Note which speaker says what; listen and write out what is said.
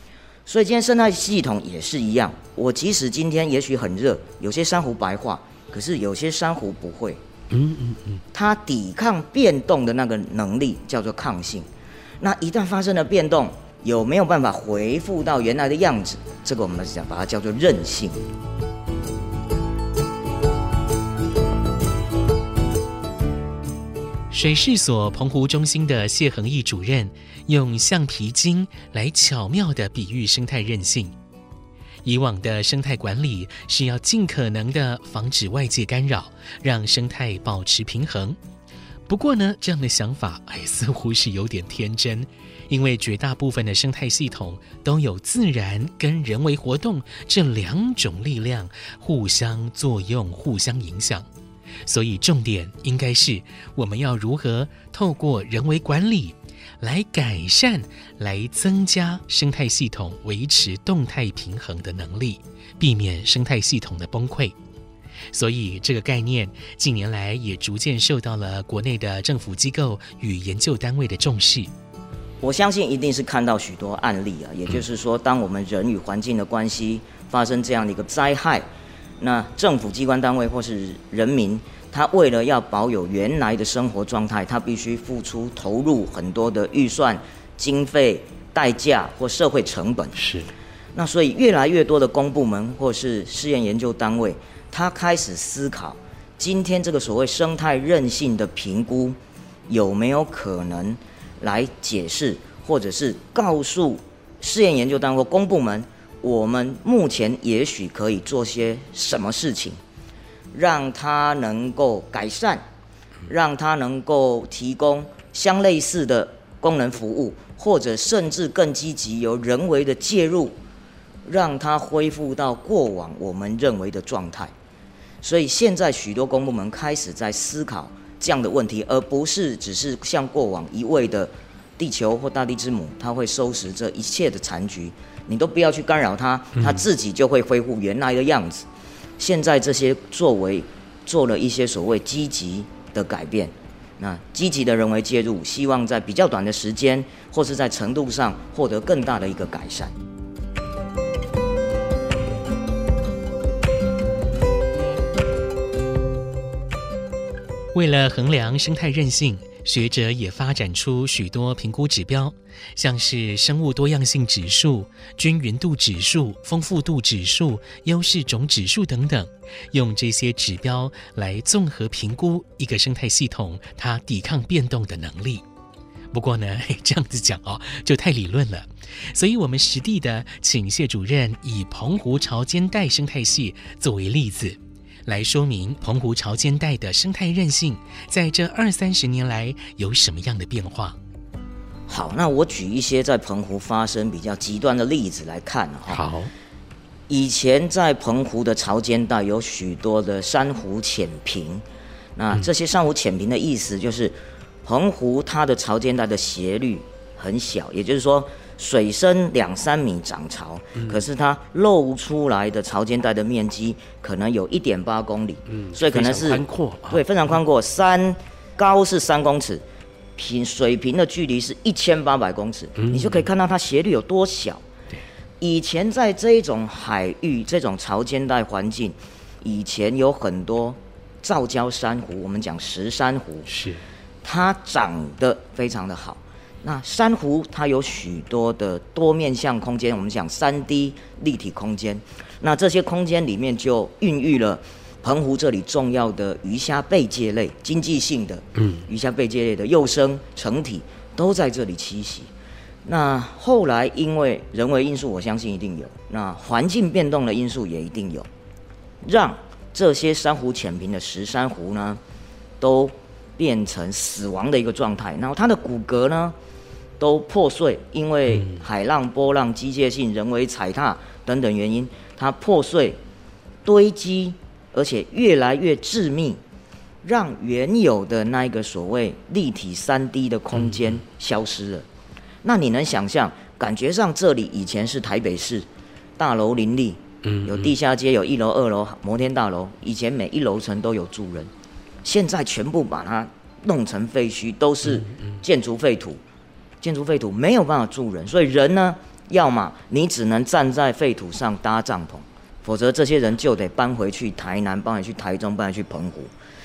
Speaker 1: 所以今天生态系统也是一样。我即使今天也许很热，有些珊瑚白化，可是有些珊瑚不会。嗯嗯嗯，它抵抗变动的那个能力叫做抗性。那一旦发生了变动，有没有办法回复到原来的样子？这个我们是讲把它叫做韧性。
Speaker 2: 水试所澎湖中心的谢恒毅主任用橡皮筋来巧妙地比喻生态韧性。以往的生态管理是要尽可能地防止外界干扰，让生态保持平衡。不过呢，这样的想法哎，似乎是有点天真，因为绝大部分的生态系统都有自然跟人为活动这两种力量互相作用、互相影响，所以重点应该是我们要如何透过人为管理来改善、来增加生态系统维持动态平衡的能力，避免生态系统的崩溃。所以，这个概念近年来也逐渐受到了国内的政府机构与研究单位的重视。
Speaker 1: 我相信一定是看到许多案例啊，也就是说，当我们人与环境的关系发生这样的一个灾害，那政府机关单位或是人民，他为了要保有原来的生活状态，他必须付出投入很多的预算、经费、代价或社会成本。
Speaker 2: 是。
Speaker 1: 那所以，越来越多的公部门或是试验研究单位。他开始思考，今天这个所谓生态韧性的评估，有没有可能来解释，或者是告诉试验研究单位、公部门，我们目前也许可以做些什么事情，让它能够改善，让它能够提供相类似的功能服务，或者甚至更积极由人为的介入，让它恢复到过往我们认为的状态。所以现在许多公部门开始在思考这样的问题，而不是只是像过往一味的地球或大地之母，它会收拾这一切的残局，你都不要去干扰它，它自己就会恢复原来的样子。现在这些作为做了一些所谓积极的改变，那积极的人为介入，希望在比较短的时间或是在程度上获得更大的一个改善。
Speaker 2: 为了衡量生态韧性，学者也发展出许多评估指标，像是生物多样性指数、均匀度指数、丰富度指数、优势种指数等等，用这些指标来综合评估一个生态系统它抵抗变动的能力。不过呢，这样子讲哦，就太理论了，所以我们实地的请谢主任以澎湖潮间带生态系作为例子。来说明澎湖潮间带的生态韧性，在这二三十年来有什么样的变化？
Speaker 1: 好，那我举一些在澎湖发生比较极端的例子来看哈。
Speaker 2: 好，
Speaker 1: 以前在澎湖的潮间带有许多的珊瑚浅平，那这些珊瑚浅平的意思就是，澎湖它的潮间带的斜率很小，也就是说。水深两三米涨潮，嗯，可是它露出来的潮间带的面积可能有一点八公里，嗯，所以可能是
Speaker 2: 宽阔，
Speaker 1: 对，非常宽阔。山高是三公尺，平水平的距离是一千八百公尺，嗯，你就可以看到它斜率有多小。以前在这一种海域、这种潮间带环境，以前有很多造礁珊瑚，我们讲石珊瑚，
Speaker 2: 是
Speaker 1: 它长得非常的好。那珊瑚它有许多的多面向空间，我们讲三 D 立体空间。那这些空间里面就孕育了澎湖这里重要的鱼虾贝介类、经济性的鱼虾贝介类的幼生成体都在这里栖息。那后来因为人为因素，我相信一定有；那环境变动的因素也一定有，让这些珊瑚浅平的石珊瑚呢，都变成死亡的一个状态。然后它的骨骼呢，都破碎，因为海浪、波浪、机械性、人为踩踏等等原因，它破碎、堆积，而且越来越致密，让原有的那一个所谓立体三 D 的空间消失了。那你能想象，感觉上这里以前是台北市，大楼林立，有地下街，有一楼、二楼摩天大楼，以前每一楼层都有住人，现在全部把它弄成废墟，都是建筑废土。建筑废土没有办法住人，所以人呢，要么你只能站在废土上搭帐篷，否则这些人就得搬回去台南，搬回去台中，搬回去澎湖。